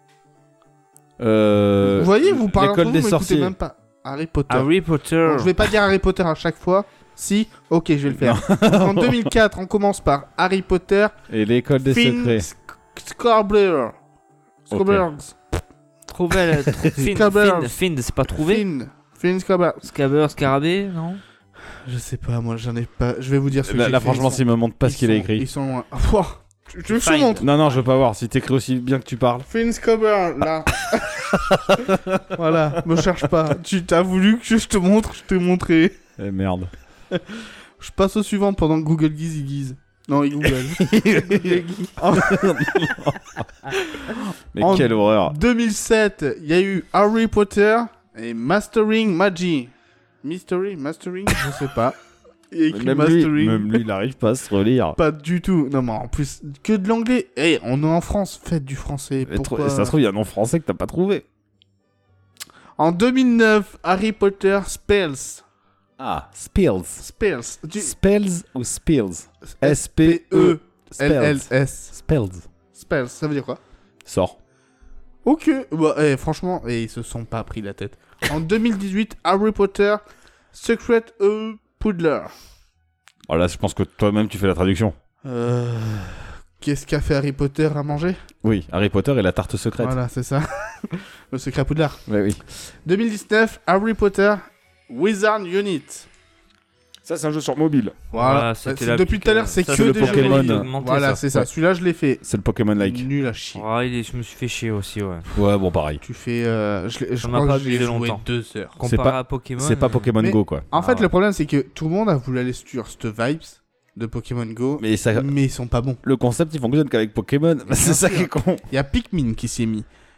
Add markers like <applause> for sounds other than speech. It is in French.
Euh, vous voyez, vous parlez entre L'école vous, des m'écoutez sorciers. Ah même pas. Harry Potter. Harry Potter. Bon, je vais pas dire Harry Potter à chaque fois. Si, ok, je vais le faire. <laughs> Donc, en 2004, on commence par Harry Potter, Et l'école des Finn secrets. Sc- Scarbler. Scobbler. <laughs> Trouver. la- trou- Find, Scabbers. find, find, c'est pas trouver. Finn. Finn Scarbler. Scabber, scarabée, non Je sais pas, moi j'en ai pas. Je vais vous dire ce que Là, j'ai là, fait, franchement, ils sont- s'il me montre pas ils ce qu'il a sont- écrit. Ils sont <laughs> loin. Pouah, tu tu veux que je te Fine. montre Non, non, je veux pas voir. Si t'écris aussi bien que tu parles. Finn Scobber, <laughs> là. voilà, me cherche pas. Tu t'as voulu que je te montre, je t'ai montré. Eh merde. Je passe au suivant pendant que Google guise, il guise. Non, il <laughs> Google. Google guise. en Mais En- quelle horreur. 2007, il y a eu Harry Potter et Mastering Magie. Mystery, Mastering, je sais pas. Il y a écrit Même lui, Mastering. même lui, il arrive pas à se relire. Pas du tout. Non, mais en plus, que de l'anglais. Eh, on est en France, faites du français. Et tro- Pourquoi et ça se trouve, il y a un nom français que t'as pas trouvé. En 2009, Harry Potter Spells. Ah, Spills. Spells. Tu- Spells ou Spills E. S-P-E. Spells. LLS. Spells. Spells, ça veut dire quoi Sort. Ok, bah, eh, franchement, eh, ils se sont pas pris la tête. En 2018, Harry Potter, Secret E Poudler. Oh là, je pense que toi-même, tu fais la traduction. Euh, Qu'est-ce qu'a fait Harry Potter à manger Oui, Harry Potter et la tarte secrète. Voilà, c'est ça. <laughs> Le secret à Poudlard. Ouais, oui. 2019, Harry Potter, Wizard Unit. Ça, c'est un jeu sur mobile. Voilà, Voilà. Bah, c'était C'est- la depuis petite, tout à l'heure, euh, c'est ça, que c'est le des jeux Pokémon. mobiles. Augmenté, Voilà, ça. c'est ça. Ouais. Celui-là, je l'ai fait. C'est le Pokémon like. Nul à chier. Ah, il est- je me suis fait chier aussi, ouais. Mm. Ouais, bon, pareil. Tu fais. euh, je l'ai- je On m'a crois pas que j'ai abusé joué longtemps. deux heures. Comparé pas- à Pokémon. C'est pas euh, Pokémon Mais- Go, quoi. En Ah fait, ouais. le problème, c'est que tout le monde a voulu aller sur cette vibes de Pokémon Go, Mais ça, mais euh, ils sont pas bons. le concept, il fonctionne qu'avec Pokémon. C'est ça qui est con. Il y a Pikmin qui s'est mis.